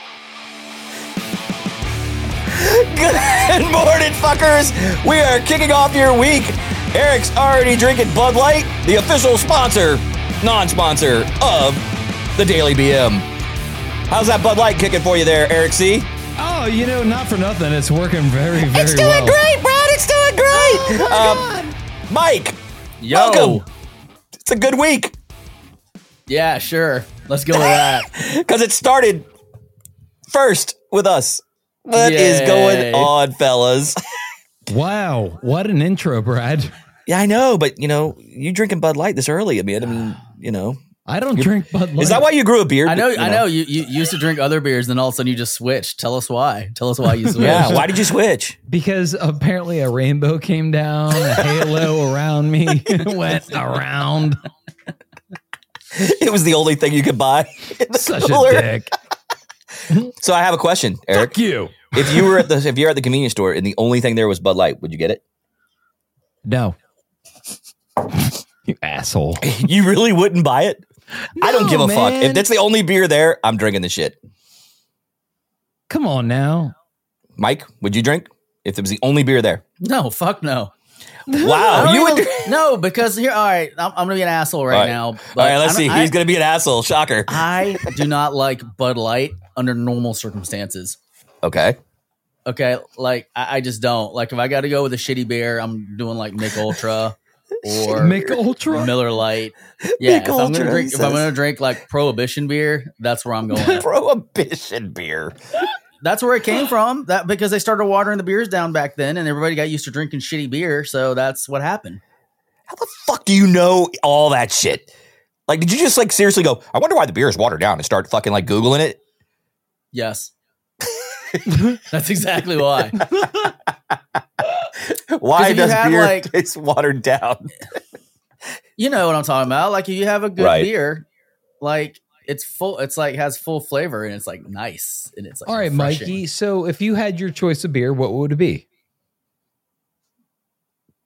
Good morning, fuckers. We are kicking off your week. Eric's already drinking Bud Light, the official sponsor, non-sponsor of the Daily BM. How's that Bud Light kicking for you there, Eric C? Oh, you know, not for nothing. It's working very, very It's doing well. great, Brad. It's doing great. Um, Mike, Yo. Oh. welcome. It's a good week Yeah, sure. Let's go with that. because it started first with us. What is Yay. going on, fellas? Wow, what an intro, Brad. yeah, I know, but you know, you drinking Bud Light this early. I mean, I mean, you know, I don't drink Bud Light. is that why you grew a beard? I know, You I know. You, you you used to drink other beers, then all of a sudden you just switched. Tell us why. Tell us why you switched. Yeah, why did you switch? Because apparently a rainbow came down, a halo around me went around. It was the only thing you could buy. in the Such cooler. a dick. So I have a question, Eric. Fuck you. if you were at the if you're at the convenience store and the only thing there was Bud Light, would you get it? No. You asshole. You really wouldn't buy it? I don't No, give a fuck. man. If that's the only beer there, I'm drinking the shit. Come on now. Mike, would you drink if it was the only beer there? No, fuck no. I Wow, don't Oh, you would. even- no, because here, all right, I'm, I'm gonna be an asshole right, All right. now. All right, let's I don't- see. I, He's gonna be an asshole. Shocker. I do not like Bud Light under normal circumstances. Okay. Okay, like I, I just don't like if I got to go with a shitty beer, I'm doing like Mick Ultra or Mick Ultra. Miller Light. Yeah, Mick if I'm Ultra, gonna drink, he if I'm says. gonna drink like Prohibition beer, that's where I'm going. Prohibition beer. that's where it came from. That because they started watering the beers down back then, and everybody got used to drinking shitty beer, so that's what happened. How the fuck do you know all that shit? Like, did you just like seriously go? I wonder why the beer is watered down and start fucking like googling it. Yes, that's exactly why. Why if you does had, beer like- taste watered down? You know what I'm talking about? Like if you have a good Right. beer, like it's full. It's like has full flavor, and it's like nice, and it's like All right, refreshing. Mikey. So if you had your choice of beer, what would it be?